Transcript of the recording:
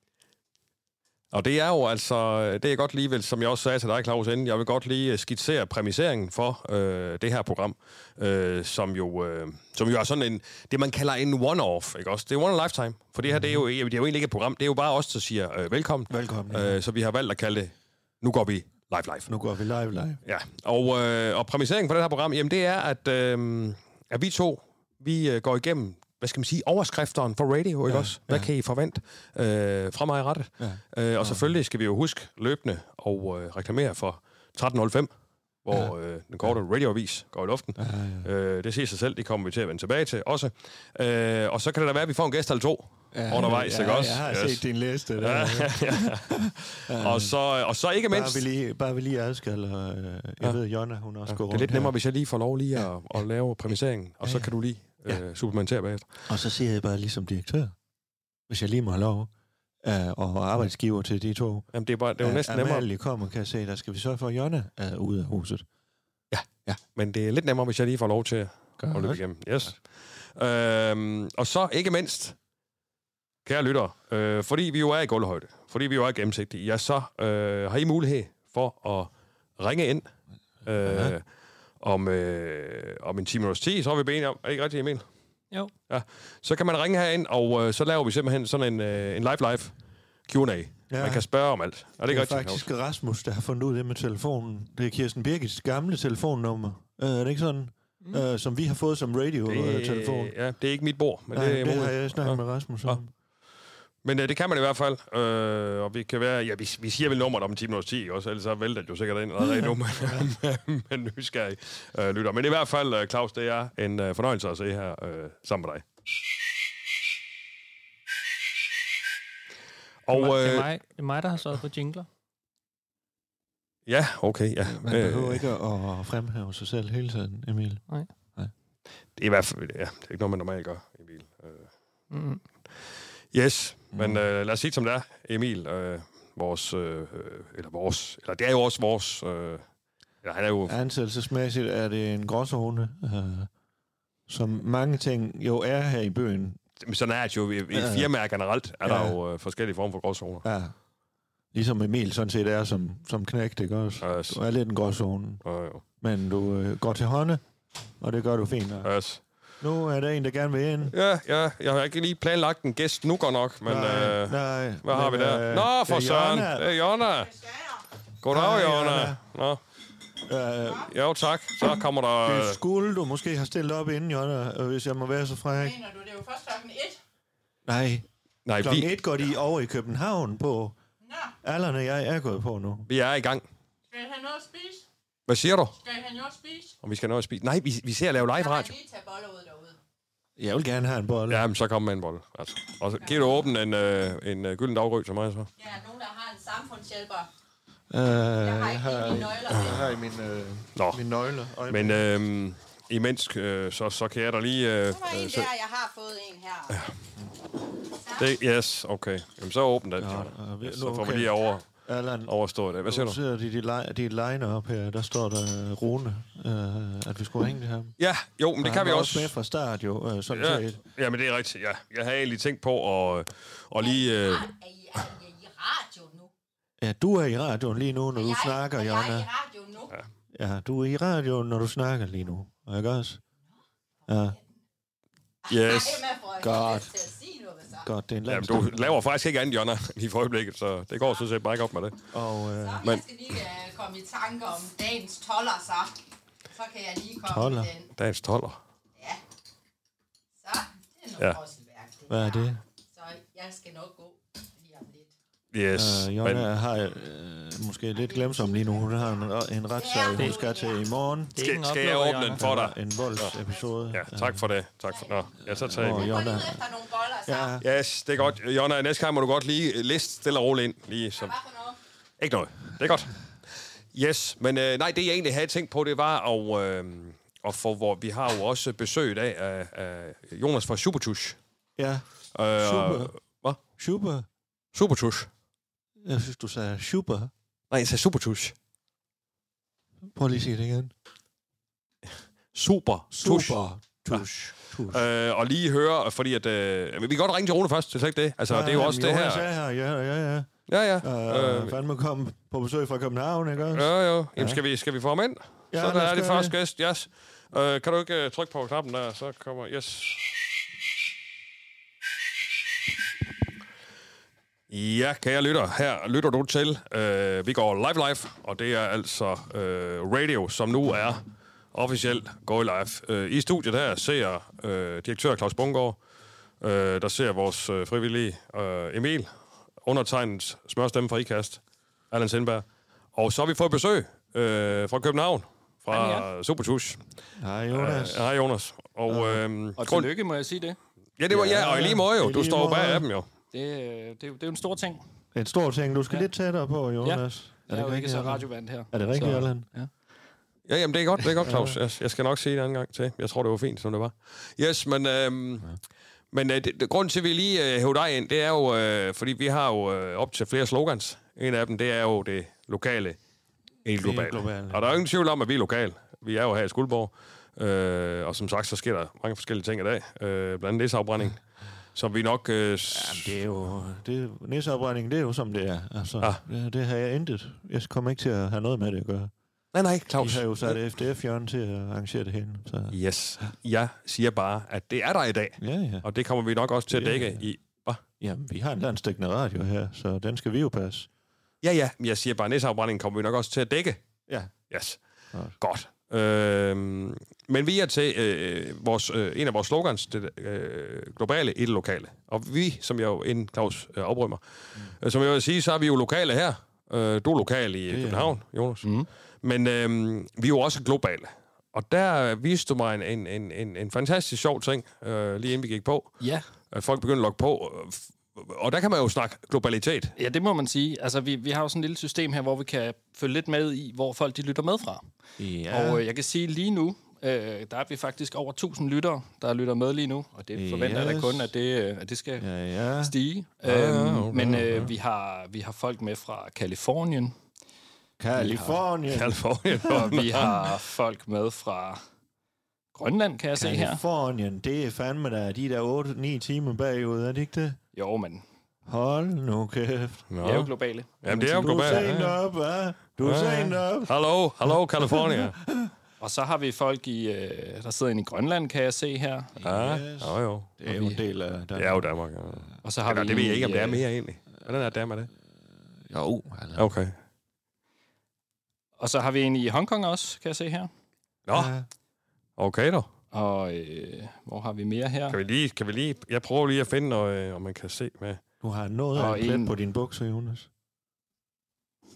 Og det er jo altså, det jeg godt lige vil, som jeg også sagde til dig, Claus, inden, jeg vil godt lige øh, skitsere præmisseringen for øh, det her program, øh, som, jo, øh, som jo er sådan en, det man kalder en one-off, ikke også? Det er one a lifetime, for det her, det er jo, det er jo egentlig ikke et program, det er jo bare os, der siger øh, velkommen. Mhm. Velkommen, ja. Øh, så vi har valgt at kalde det, nu går vi live live. Nu går vi live, live. Ja, og, øh, og præmisseringen for det her program, jamen det er, at, øh, at vi to, vi øh, går igennem, hvad skal man sige, overskrifteren for radio, ikke Ja, også? Hvad ja. kan I forvente øh, fra mig i rettet? Ja. Øh, og selvfølgelig skal vi jo huske løbende og øh, reklamere for 13.05, hvor øh, den korte radioavis går i luften. Ja, ja. Øh, det siger sig selv, det kommer vi til at vende tilbage til også. Øh, og så kan det da være, at vi får en gæst eller to ja, undervejs, ikke også? Jeg har yes. set din liste. Der. Ja, ja. og, så, og så ikke mindst... Bare vi lige, bare vi lige adskiller. Øh, jeg ja. ved, Jonna, hun også ja. går Det er rundt lidt her. nemmere, hvis jeg lige får lov lige at, at lave præmisseringen, og så kan du lige øh, supplementere bagefter. Og så siger jeg bare lige som direktør, hvis jeg lige må have lov, øh, og arbejdsgiver til de to. Jamen, det er, bare, det er jo at næsten nemmere, Amalie kommer, kan jeg se, der skal vi sørge for, at Jonna er ude af huset. men det er lidt nemmere, hvis jeg lige får lov til at at løbe igennem. Yes. Øhm, og så ikke mindst, kære lyttere, øh, fordi vi jo er i gulvhøjde, fordi vi jo er gennemsigtige, ja, så øh, har I mulighed for at ringe ind øh, Ja. om, øh, om en 10 minutters tid, så har vi benet om, er det ikke rigtigt, Emil? Jo. Ja. Så kan man ringe herind, og øh, så laver vi simpelthen sådan en, øh, en live-live Q&A. Ja. Man kan spørge om alt. Er det det ikke er rigtigt? faktisk Rasmus, der har fundet ud af det med telefonen. Det er Kirsten Birgits gamle telefonnummer. Øh, er det ikke sådan? Mm. Øh, som vi har fået som radio-telefon. Det, ja, det er ikke mit bord, men Nej, det, er det, det har muligt. jeg snakket med Rasmus om. Men øh, det kan man i hvert fald, øh, og vi kan være, ja, vi, vi siger vel nummeret om 10 minutter 10, ikke også, ellers så vælter det jo sikkert ind allerede nu, men, men, men nysgerrig øh, lytter. Men i hvert fald, øh, Claus, det er en øh, fornøjelse at se her øh, sammen med dig. Og, Og det, er øh, mig, det er mig, der har sørget for jingler. ja, okay, ja. Man Øh, behøver ikke at at fremhæve sig selv hele tiden, Emil. Det er i hvert fald, ja, det er ikke noget, man normalt gør, Emil. Øh, Mm. Yes, men øh, lad os sige det, som det er, Emil. Øh, vores, øh, øh, eller vores, eller det er jo også vores, øh, eller han er jo, Ansættelsesmæssigt er det en gråzone, øh, som mange ting jo er her i byen. ja. sådan er det jo, i, i Ja. firmaer generelt er der Ja. jo øh, forskellige former for gråzoner. Ja. Ligesom Emil sådan set er som, som knægt, ikke også? Ja. Yes. Du er lidt en gråzone, Jo, jo. men du øh, går til hånde, og det gør du fint. nok. Yes. Nu er der en, der gerne vil ind. Ja, ja, jeg har ikke lige planlagt en gæst nu godt nok, men øh, nej. hvad har vi men, der? øh, Nå, for det er Søren, Jonna. det er Jonna. Goddag, Hej, Jonna. Jonna. Nå, Øh, jo tak, så kommer der... det skulle du måske have stillet op inden, Jonna, øh, hvis jeg må være så fræk. Mener du, det er jo først klokken 1? Nej, Nej, klokken vi, et går de over i København på. Nå, Allerne, jeg er gået på nu. vi er i gang. skal I have noget at spise? Hvad siger du? Skal I have noget at spise? Om vi skal nå at spise? Nej, vi, vi ser at lave live radio. Jeg kan lige tage boller ud derude. Jeg vil gerne have en bolle. Ja, men så kom med en bold. Altså. Og så giver du åbent en, øh, en øh, gylden dagrøg til mig, så. Der er nogen, der har en samfundshjælper. Øh, Jeg har ikke lige mine nøgler. Jeg har i min, øh, Nå, min nøgle. Og men øh, imens, øh, så, så kan jeg da lige... Øh, Nu var en øh, så, der, jeg har fået en her. det, yes, okay. Jamen, så åbn den. Ja, og vi- så nu, får vi okay. lige over, Allan, overstået det. Hvad siger nu du? sidder de, de, li- de liner op her. Der står der øh, Rune, øh, at vi skulle ringe til ham. Ja, jo, men det Og kan han vi var også. med fra start jo, øh, sådan Ja, set. ja, men det er rigtigt, ja. Jeg havde egentlig tænkt på at, at lige... Øh, Er I, er I i radio nu? Ja, du er i radioen lige nu, når du jeg, snakker, er Jeg i Jonna. radio nu. Ja. Ja, du er i radioen, når du snakker lige nu. Ikke også? Ja, yes. Emma får ikke Godt. lyst til at sige noget, så. godt, det er en Jamen, landsdel. du laver faktisk ikke andet, Jonna, lige for øjeblikket, så det går sådan set bare ikke op med det. Og øh, Nå, Men- jeg skal lige øh, komme i tanke om dagens toller, så. Så kan jeg lige komme Toller? med den. Dagens toller. Ja. Så, det er noget Ja. ja. drosselværk. Det hvad er her. det? Så jeg skal nok gå lige om lidt. Yes. Øh, men, Jonna har øh, måske lidt glemsom lige nu. Hun har en, en retssag, hun skal til i morgen. Det er ikke skal, en skal jeg oplukker, åbne den Jonna. for dig? En voldsepisode. Ja, tak for det. Tak for, nå, ja, så tager jeg Åh, min. Gå Jonna. ned efter nogle boller, så. Ja. Ja, Yes, det er godt. Jonna, næste gang må du godt lige liste stille og roligt ind. Lige så. Hvad for noget? Ikke noget. Det er godt. Yes, men øh, nej, det jeg egentlig havde tænkt på, det var at, øh, at få, hvor vi har jo også besøg i dag af, af Jonas fra Supertush. ja. Øh, Super. Hvad? Super. Supertush. Jeg synes, du sagde super. Nej, jeg sagde Supertush. Prøv lige at sige det igen. Super. Super. Tush. Tush. Øh, og lige høre, fordi at... Øh, men vi kan godt ringe til Rune først, det er slet ikke det. Altså, det er jo også det Jeg her. sagde her, ja, ja, ja. Ja, ja. Øh, Øh, øh, fandme kom på besøg fra København, ikke også? Jo, jo. Jamen, skal vi, skal vi få ham ind? Ja, Ja, så der lad os er det gøre første gæst, yes. Øh, kan du ikke uh, trykke på knappen der, så kommer... Yes. Ja, kære lytter, her lytter du til. Øh, vi går live live, og det er altså øh, radio, som nu er officielt går live. Øh, I studiet her ser øh, direktør Claus Bungård, øh, der ser vores øh, frivillige øh, Emil, undertegnet smørstemme fra IKAST, Allan Sindberg. Og så har vi fået besøg øh, fra København, fra ja. Supertus. Hej, Jonas. Hej Jonas. Og, øh, Og tillykke, må jeg sige det. Ja, det var ja, og i lige måde jo. i Du lige står jo bag måde. af dem jo. Det, øh, det, er jo- det er jo en stor ting. En stor ting, du skal ja. lidt tættere på, Jonas. Jeg er jo ikke rigtigt, så Allan? radiovand her. Er det rigtigt, Så- Allan? Ja. Ja, jamen det er godt, det er godt, Claus. Jeg, jeg skal nok sige det en anden gang til. Jeg tror, det var fint, som det var. Yes, men, øhm, ja. men øh, det, det, grunden til, at vi lige øh, hæver dig ind, det er jo, øh, fordi vi har jo øh, op til flere slogans. En af dem, det er jo det lokale, ikke globale. globale. globale. Og der er jo ingen tvivl om, at vi er lokale. Vi er jo her i Skuldborg. Øh, og som sagt, så sker der mange forskellige ting i dag. Øh, blandt andet læsafbrænding, som vi nok... Øh, s- Jamen, det er jo... Det, næseopbrænding, det er jo som det er. Altså, Ah. ah. det, det har jeg intet. Jeg kommer ikke til at have noget med det at gøre. nej, nej, De Claus. har jo sat FDF-jørgen til at arrangere det hen. Så. Yes, jeg siger bare, at det er der i dag. Ja, ja. Og det kommer vi nok også til at Ja, dække ja. i... Hva? Jamen, vi har en landstækkende radio her, så den skal vi jo passe. Ja, ja. men Jeg siger bare, at næseafbrændingen kommer vi nok også til at dække. Ja. Yes. Godt. Godt. Øhm, men vi er til øh, vores, øh, en af vores slogans, det øh, globale i det lokale. Og vi, som jeg jo inden Claus øh, oprømmer, mm. øh, som jeg vil sige, så er vi jo lokale her. Øh, du er lokal i er det, København, Jonas. Mm. Men øh, vi er jo også globale. Og der øh, viste du mig en, en, en, en, en fantastisk sjov ting, øh, lige inden vi gik på. Ja. Øh, folk begyndte at logge på. øh, f- Og der kan man jo snakke globalitet. ja, det må man sige. Altså, vi, vi har jo sådan et lille system her, hvor vi kan følge lidt med i, hvor folk de lytter med fra. Ja. Ja. Og øh, jeg kan sige lige nu, øh, der er vi faktisk over 1000 lyttere, der lytter med lige nu. Og det forventer yes. jeg da Yes. kun, at det, øh, at det skal ja. Ja, ja. stige. ja, øhm, okay, men øh, vi, har, vi har folk med fra Kalifornien. Kalifornien. Kalifornien. Og vi har folk med fra Grønland, kan jeg se her. Kalifornien, det er fandme der de der 8-9 timer bagud, er det ikke det? Jo, men Hold nu kæft. vi er jo globale. Jamen, det er jo Du er globalt. sent op, hva'? Du er øh. sent op. Hallo, hallo, California. Og så har vi folk, i, øh, der sidder inde i Grønland, kan jeg se her. Ja, Yes. jo, jo. Det er jo en del af Det Danmark. er jo Danmark. Ja. Og så har Eller, vi det ved jeg ikke, om det er øh, mere egentlig. Hvordan er Danmark det? Jo, altså. Okay. Og så har vi en i Hongkong også, kan jeg se her. Nå, okay dog. Og øh, hvor har vi mere her? Kan vi lige, kan vi lige, jeg prøver lige at finde, noget, øh, om man kan se med. Du har noget af Og en plet en- på dine bukser, Jonas.